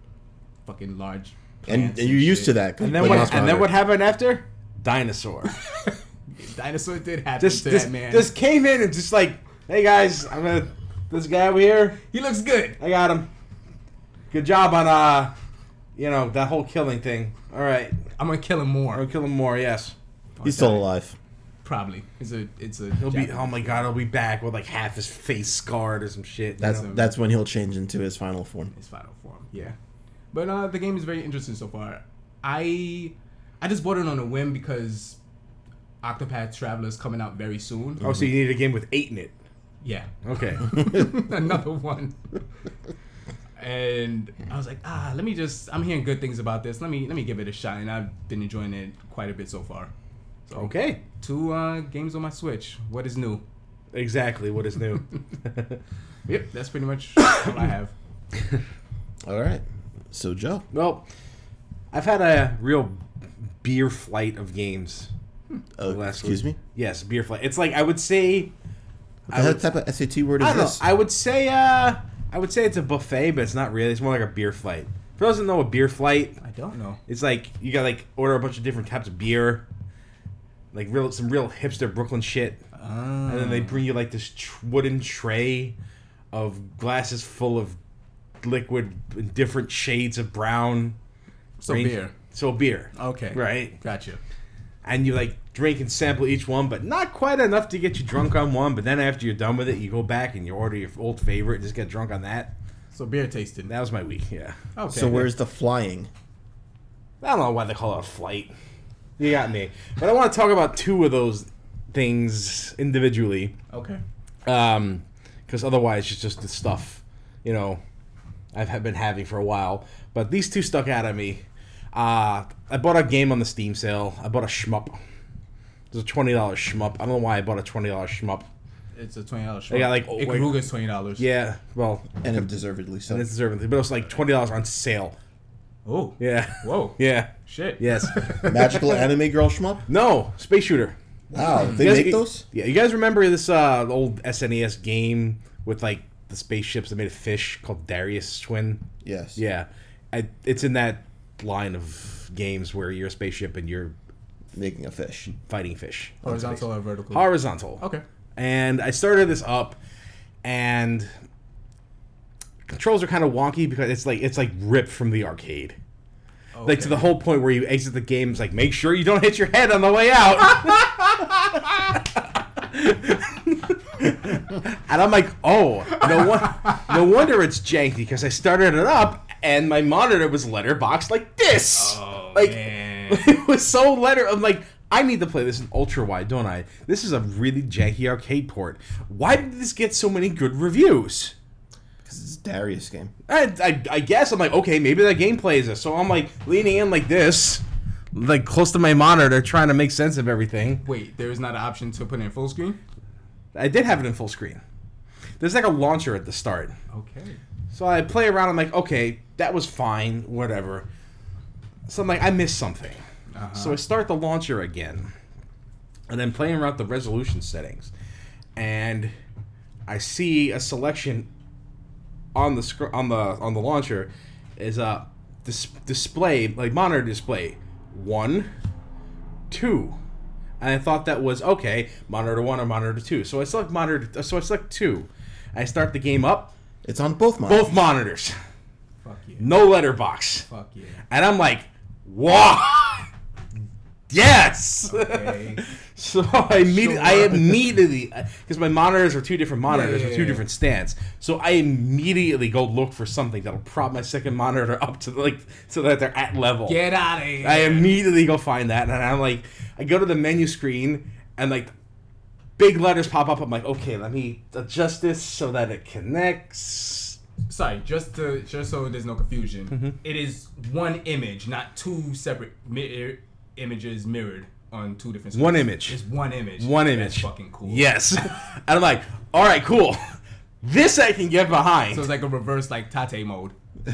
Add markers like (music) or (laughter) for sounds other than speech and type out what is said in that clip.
fucking large. And, and you're used to that. 'cause and you then play what? Monster And then Hunter. what happened after? (laughs) Dinosaur. Dinosaur did happen This to this, that man. this came in and just like, hey guys, I'm gonna. This guy over here. he looks good. I got him. Good job on uh, you know that whole killing thing. All right, I'm gonna kill him more. I'll kill him more. Yes. He's still alive. Probably. It's a. It's a. He'll be. Japanese- Oh my god, he'll be back with like half his face scarred or some shit. you That's know? that's when he'll change into his final form. his final form. Yeah, but uh, the game is very interesting so far. I I just bought it on a whim because Octopath Traveler is coming out very soon. Oh, so you need a game with eight in it. Yeah, (laughs) Okay. (laughs) another one. And I was like, ah, let me just. I'm hearing good things about this. Let me let me give it a shot, and I've been enjoying it quite a bit so far. So okay. two uh, games on my Switch. What is new? Exactly. What is (laughs) new? Yep, that's pretty much all I have. All right. So Joe, well, I've had a real beer flight of games. oh, last excuse week. me. Yes, beer flight. It's like I would say. What I the would- hell type of SAT word is I don't know. this? I would say. Uh, I would say it's a buffet, but it's not really. It's more like a beer flight. For those that know a beer flight, I don't know. It's like you got like order a bunch of different types of beer, like real some real hipster Brooklyn shit, Uh, and then they Uh. bring you like this tr- wooden tray of glasses full of liquid in different shades of brown. so range- beer. So beer. Oh. Okay. Right. Gotcha. And you like drink and sample each one, but not quite enough to get you drunk on one. But then after you're done with it, you go back and you order your old favorite and just get drunk on that. So beer tasting. That was my week. Yeah. Okay. so where's the flying? I don't know why they call it a flight. You got me. But I want to talk about two of those things individually, Okay. because otherwise it's just the stuff, you know, I've ha- been having for a while. But these two stuck out at me. Uh, I bought a game on the Steam sale. I bought a shmup. There's a twenty dollars shmup. I don't know why I bought a twenty dollars shmup. It's a twenty dollars. They got, like, oh, wait. Ikaruga's twenty dollars. Yeah, well, And it deservedly so. it's deserving, but it was like twenty dollars on sale. Oh. Yeah, (laughs) Whoa. yeah, Shit. yes. Magical anime girl shmup. no, space shooter. Wow, they You guys- make those. Yeah, you guys remember this uh, old SNES game with like the spaceships that made of fish called Darius Twin? Yes. Yeah, I, it's in that line of games where you're a spaceship and you're Making a fish. fighting fish. on Horizontal space. or vertical? Horizontal. Okay. And I started this up, and controls are kind of wonky because it's like it's like ripped from the arcade. (laughs) Like (laughs) to the whole point where you exit the game, it's like make sure you don't hit your head on the way out. (laughs) and I'm like, oh, no one, no wonder it's janky because I started it up and my monitor was letterboxed like this. Oh, like man. (laughs) it was so letter. I'm like, I need to play this in ultra wide, don't I? This is a really janky arcade port. Why did this get so many good reviews? Because it's a Darius game. I, I, I guess I'm like, okay, maybe that gameplay is this. So I'm like leaning in like this, like close to my monitor, trying to make sense of everything. Wait, there is not an option to put it in full screen. I did have it in full screen. There's like a launcher at the start. Okay. So I play around. I'm like, okay, that was fine, whatever. So I'm like, I missed something. So I start the launcher again, and then playing around with the resolution settings, and I see a selection on the scr- on the on the launcher is a dis- display like monitor display one, two, and I thought that was okay monitor one or monitor two. So I select monitor. So I select two. I start the game up It's on both monitors. both monitors, (laughs) Fuck yeah. no letterbox. Fuck (laughs) yeah. And I'm like, wow, yes. (laughs) Okay. so I immediately, I Sure. immediately, because my monitors are two different monitors yeah, with two yeah. different stands. So I immediately go look for something that'll prop my second monitor up to like so that they're at level. Get out of here. I immediately go find that, and I'm like, I go to the menu screen, and like, big letters pop up. I'm like, okay, let me adjust this so that it connects. Sorry, just to just so there's no confusion. Mm-hmm. It is one image, not two separate mi- er, images mirrored on two different. Screens. One image. It's one image. One That's image. fucking cool. Yes. (laughs) and I'm like, all right, cool. (laughs) This I can get behind. So it's like a reverse like Tate mode.